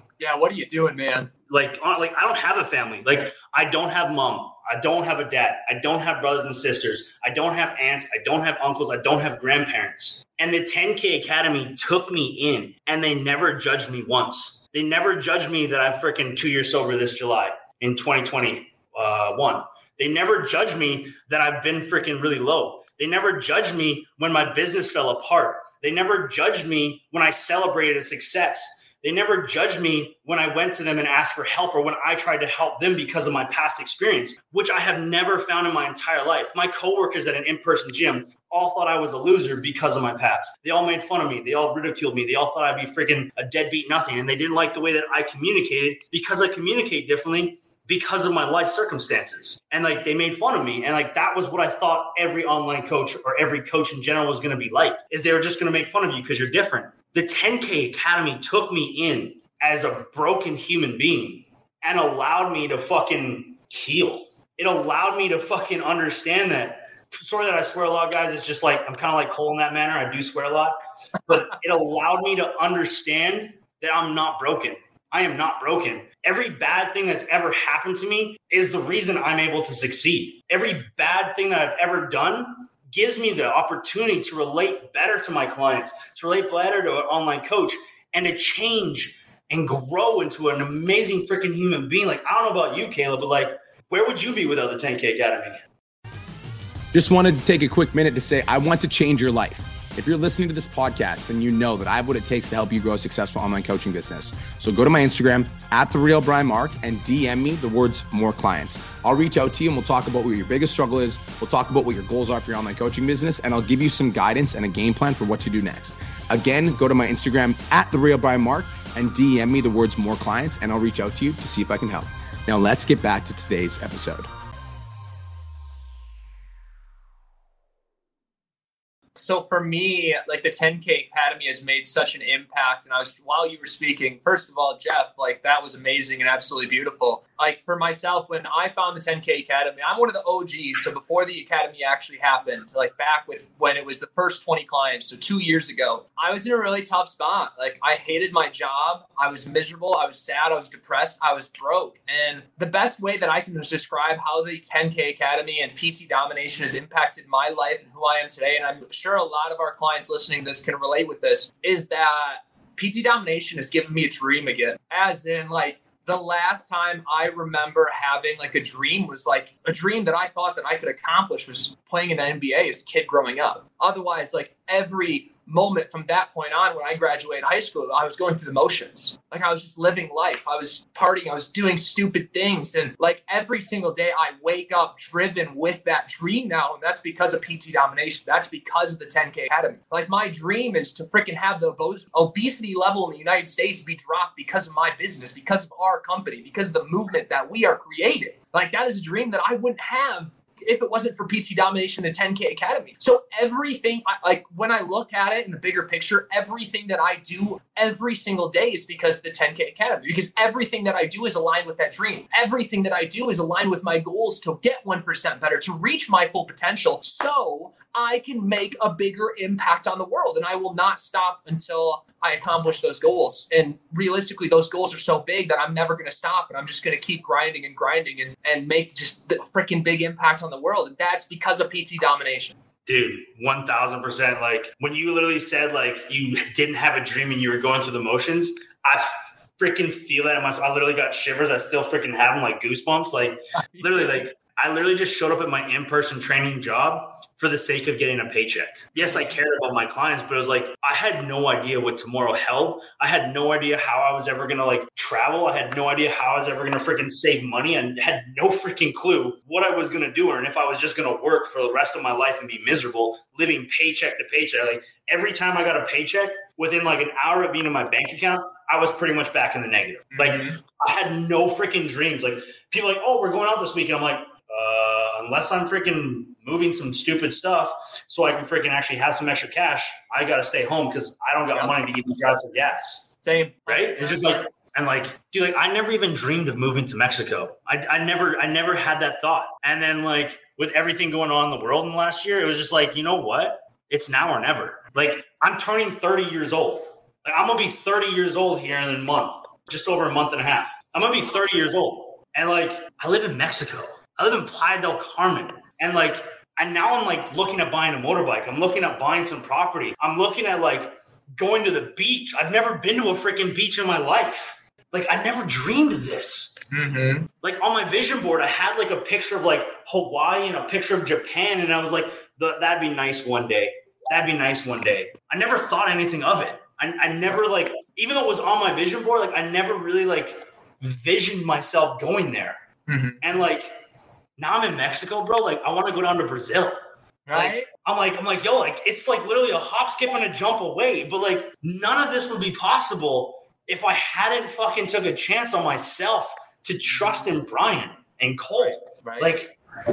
Yeah, what are you doing, man? Like, like I don't have a family. Like, I don't have mom. I don't have a dad. I don't have brothers and sisters. I don't have aunts. I don't have uncles. I don't have grandparents. And the 10K Academy took me in and they never judged me once. They never judged me that I'm freaking two years sober this July in 2021. Uh, they never judged me that I've been freaking really low. They never judged me when my business fell apart. They never judged me when I celebrated a success. They never judged me when I went to them and asked for help or when I tried to help them because of my past experience, which I have never found in my entire life. My coworkers at an in person gym all thought I was a loser because of my past. They all made fun of me. They all ridiculed me. They all thought I'd be freaking a deadbeat nothing. And they didn't like the way that I communicated because I communicate differently because of my life circumstances. And like they made fun of me. And like that was what I thought every online coach or every coach in general was going to be like is they were just going to make fun of you because you're different. The 10K Academy took me in as a broken human being and allowed me to fucking heal. It allowed me to fucking understand that. Sorry that I swear a lot, guys. It's just like I'm kind of like Cole in that manner. I do swear a lot, but it allowed me to understand that I'm not broken. I am not broken. Every bad thing that's ever happened to me is the reason I'm able to succeed. Every bad thing that I've ever done gives me the opportunity to relate better to my clients, to relate better to an online coach, and to change and grow into an amazing freaking human being. Like, I don't know about you, Caleb, but like, where would you be without the 10K Academy? Just wanted to take a quick minute to say, I want to change your life. If you're listening to this podcast, then you know that I have what it takes to help you grow a successful online coaching business. So go to my Instagram at the real Brian Mark and DM me the words more clients. I'll reach out to you and we'll talk about what your biggest struggle is. We'll talk about what your goals are for your online coaching business, and I'll give you some guidance and a game plan for what to do next. Again, go to my Instagram at the real Brian Mark and DM me the words more clients, and I'll reach out to you to see if I can help. Now let's get back to today's episode. So for me, like the 10K Academy has made such an impact. And I was, while you were speaking, first of all, Jeff, like that was amazing and absolutely beautiful. Like for myself, when I found the 10K Academy, I'm one of the OGs. So before the Academy actually happened, like back with when it was the first 20 clients, so two years ago, I was in a really tough spot. Like I hated my job. I was miserable. I was sad. I was depressed. I was broke. And the best way that I can describe how the 10K Academy and PT domination has impacted my life and who I am today, and I'm sure a lot of our clients listening this can relate with this, is that PT domination has given me a dream again. As in, like, the last time I remember having like a dream was like a dream that I thought that I could accomplish was playing in the NBA as a kid growing up. Otherwise, like every moment from that point on when I graduated high school, I was going through the motions. Like I was just living life. I was partying. I was doing stupid things. And like every single day, I wake up driven with that dream now. And that's because of PT domination. That's because of the 10K Academy. Like my dream is to freaking have the obesity level in the United States be dropped because of my business, because of our company, because of the movement that we are creating. Like that is a dream that I wouldn't have if it wasn't for PT Domination and 10K Academy. So everything, like when I look at it in the bigger picture, everything that I do every single day is because of the 10K Academy. Because everything that I do is aligned with that dream. Everything that I do is aligned with my goals to get 1% better, to reach my full potential. So I can make a bigger impact on the world. And I will not stop until I accomplish those goals. And realistically, those goals are so big that I'm never going to stop. And I'm just going to keep grinding and grinding and, and make just the freaking big impact on the world. And that's because of PT domination. Dude, 1000%. Like when you literally said, like, you didn't have a dream and you were going through the motions, I freaking feel that in myself. I literally got shivers. I still freaking have them like goosebumps. Like, literally, like, I literally just showed up at my in person training job for the sake of getting a paycheck. Yes, I cared about my clients, but it was like I had no idea what tomorrow held. I had no idea how I was ever gonna like travel. I had no idea how I was ever gonna freaking save money and had no freaking clue what I was gonna do or if I was just gonna work for the rest of my life and be miserable, living paycheck to paycheck. Like every time I got a paycheck, within like an hour of being in my bank account, I was pretty much back in the negative. Like mm-hmm. I had no freaking dreams. Like people like, oh, we're going out this weekend. I'm like, uh, unless I'm freaking moving some stupid stuff so I can freaking actually have some extra cash, I got to stay home because I don't got money to even drive for gas. Same. Right? It's just like, and like, dude, like I never even dreamed of moving to Mexico. I, I never, I never had that thought. And then like with everything going on in the world in the last year, it was just like, you know what? It's now or never. Like I'm turning 30 years old. Like I'm gonna be 30 years old here in a month, just over a month and a half. I'm gonna be 30 years old. And like I live in Mexico. I live in Playa del Carmen. And like, and now I'm like looking at buying a motorbike. I'm looking at buying some property. I'm looking at like going to the beach. I've never been to a freaking beach in my life. Like, I never dreamed of this. Mm-hmm. Like on my vision board, I had like a picture of like Hawaii and a picture of Japan, and I was like, that'd be nice one day. That'd be nice one day. I never thought anything of it. I, I never like, even though it was on my vision board, like I never really like visioned myself going there. Mm-hmm. And like now I'm in Mexico, bro. Like I want to go down to Brazil. Right. Like, I'm like, I'm like, yo, like it's like literally a hop, skip, and a jump away. But like none of this would be possible if I hadn't fucking took a chance on myself to trust in Brian and Cole. Right. Like